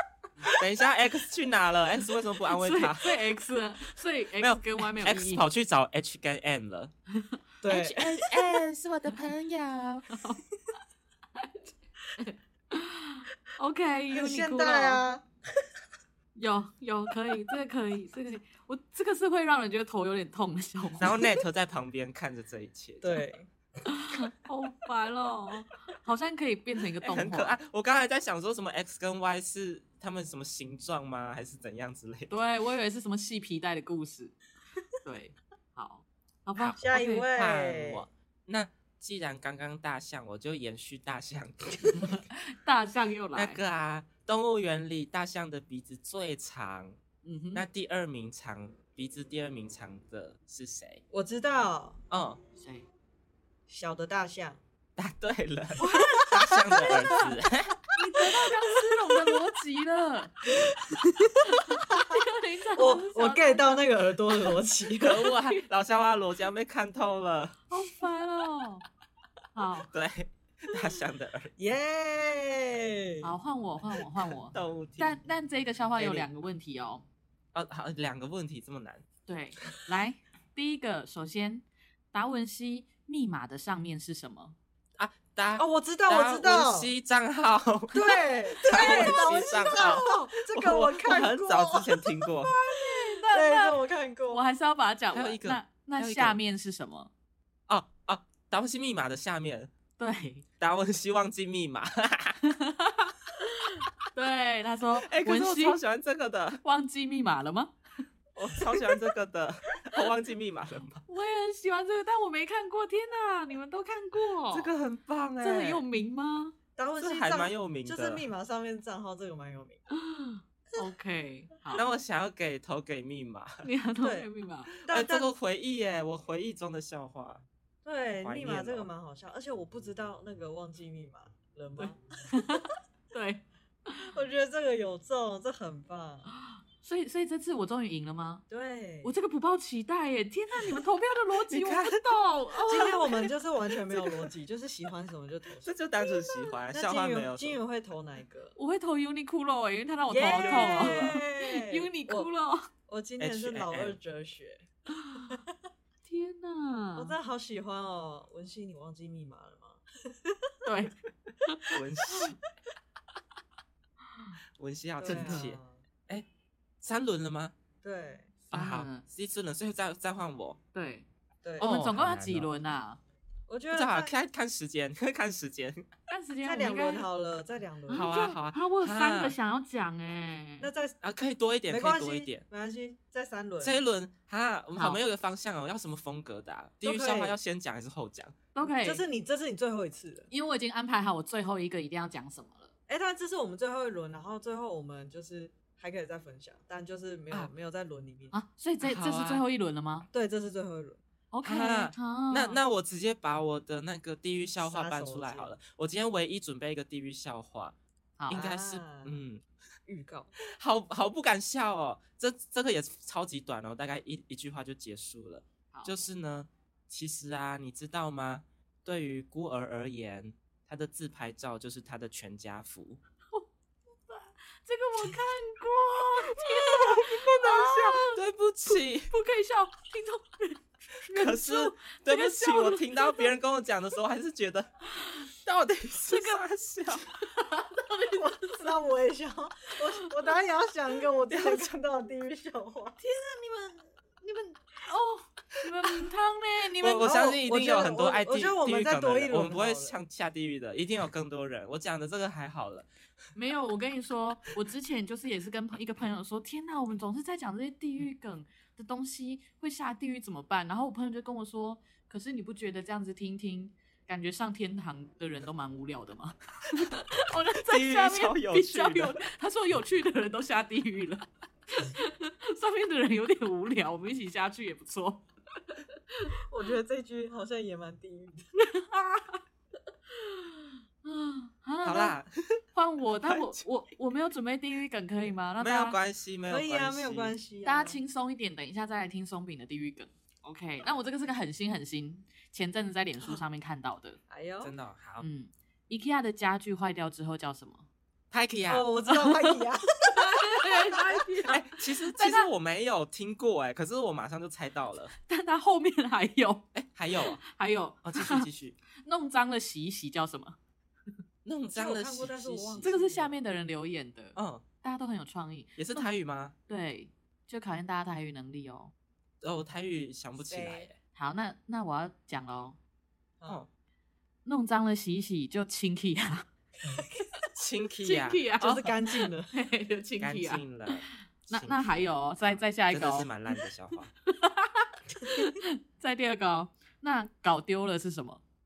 等一下，X 去哪了？X 为什么不安慰所以他？所以 X，呢所以 没有 X 跟 Y 没有意 X 义。跑去找 H 跟 M 了。” 对， N N 是我的朋友。 OK，有很你哭现了哦代啊。有有可以，这个可以，这个可以我这个是会让人觉得头有点痛的笑话，然后 Net 在旁边看着这一切，对，好烦哦，好像可以变成一个哎动很可画爱。。我刚才在想说什么 X 跟 Y 是他们什么形状吗？还是怎样之类的？对，我以为是什么细皮带的故事。对，好，好吧，下一 OK 看位，我。那既然刚刚大象，我就延续大象的 大象又来，那个啊，动物园里大象的鼻子最长，嗯哼，那第二名长鼻子第二名长的是谁？我知道哦，谁？小的大 象，答对 了，大象的儿子。你得到张思龙的逻辑 了。我我 get 到那个耳朵的逻辑可了。 恶啊！老乡啊，罗江被看透了。好烦哦。好对，大象的儿耶！好，换我，换我，换我。动物体。但但这个笑话给有哎你两个问题哦。哦，好，两个问题这么难。对，来，第一个，首先，达文西密码的上面是什么？啊，答哦，我知道，我知达道文，西账号， 对哎达对，文西账号，哦，这个啊我看很过，早之前听过。 对，这个我看我过。还是要把它讲还有完一。个那那还有一个下面是什么？哦哦，达文西密码的下面，对达文西忘记密码。对，他说 哎，可文是我西超喜欢这个的，忘记密码了吗？我超喜欢这个的。 我忘记密码了吗？我也很喜欢这个，但我没看过。天哪，你们都看过？ 这个很棒哎，这很有，名吗达文这西还账蛮有名的。就是密码上面账号这个蛮有名的， ？OK，好，那我想要给投给密码。你还都对没密码？哎，但这但个回忆耶，我回忆中的笑话。对怀密念码这个哦蛮好笑，而且我不知道那个忘记密码了吗？嗯对， 我觉得这个有中，这很棒。所以所以这次我终于赢了吗？对，我这个不抱期待耶！天哪，你们投票的逻辑你我看不懂。哦今天我们就是完全没有逻辑，就是喜欢什么就投什这么。就单纯喜欢，那笑话金没鱼有金什鱼么。会投哪一 个？我会投 Uniqlo 哎，因为他让我头好痛哦。 耶我 Uniqlo，我今年是 H&M 老二哲学，天嗯哪！我真的好喜欢哦。文熙，你忘记密码了吗？对，文熙， 文熙好亲对啊切。三轮了吗？对啊，好三轮了，第四轮，所以再再换我。对，对，我哦们总共好要难几哦轮啊？我觉不得知道啊，再看看时间， 看时间。看时间再我们两应该轮好了，再两轮。好啊这样啊啊，我有三啊个想要讲哎。那再啊，可以多一点，没可以关多系，一没点。关系，再三轮。这一轮哈，我们好好没有一个方向哦，要什么风格的啊？地都狱可笑话以要先讲还是后讲？都可以，这是你，这是你最后一次了。因为我已经安排好我最后一个一定要讲什么了。哎、但这是我们最后一轮，然后最后我们就是还可以再分享，但就是没有、啊没有在轮里面。啊，所以这、好这啊是最后一轮了吗？对，这是最后一轮。 OK，啊好那那我直接把我的那个地狱笑话杀搬手出来锏好了。我今天唯一准备一个地狱笑话，好应该是啊嗯，预告好好不敢笑哦。这这个也超级短哦，大概一一句话就结束了好。就是呢，其实啊，你知道吗？对于孤儿而言，他的自拍照就是他的全家福。这个我看过，啊对不起， 不可以笑，听众忍可是住对这不个起，笑我了听到别人跟我讲的时候，还是觉 得到底是啥笑？那我也想，我我当然也要想一个我之前 看到的地狱笑话。你们你们哦，你们母汤呢？ 你们我我相信一我定觉有得很多我爱地我地觉得我们狱再梗多的一人，轮我们不会好了像下地狱的，一定有更多人。我讲的这个还好了，没有，我跟你说，我之前就是也是跟朋一个朋友说，天哪，我们总是在讲这些地狱梗的东西，会下地狱怎么办？然后我朋友就跟我说，可是你不觉得这样子听听，感觉上天堂的人都蛮无聊的吗？ 我就在下地狱超有面比趣较的有，他说有趣的人都下地狱了，上面的人有点无聊，我们一起下去也不错。 我觉得这句好像也蛮地狱的。啊，好好，啦，换 我，但我我我没有准备地狱梗，可以吗？让没大有家关系，没有可以啊，系没有关。系、啊，大家轻松一点，等一下再来听松饼的地狱梗。OK，那我这个是个很新很新，前阵子在脸书上面看到的。哎呦，真的哦好嗯，IKEA 的家具坏掉之后叫什么？ ，Pike 呀，哦，我知道快提啊， 哎，其实其实我没有听过哎，可是我马上就猜到了。 但它后面还有哎，还有哦还有哦，继续继续，弄脏了洗一洗叫什么？弄脏了我看过洗但是洗我忘洗记这，个是下面的人留言的，嗯，大家都很有创意。也是台语吗？对，就考验大家台语能力哦。哦，台语想不起来谁哎。好，那那我要讲喽，哦弄脏了洗一洗就清气啊， ，Chinky 呀，啊，就是干净的。嘿就清干气啊。净了。那那还有哦，再再下一真个的哦是，蛮烂的笑话。再第二个、哦，那搞丢了是什么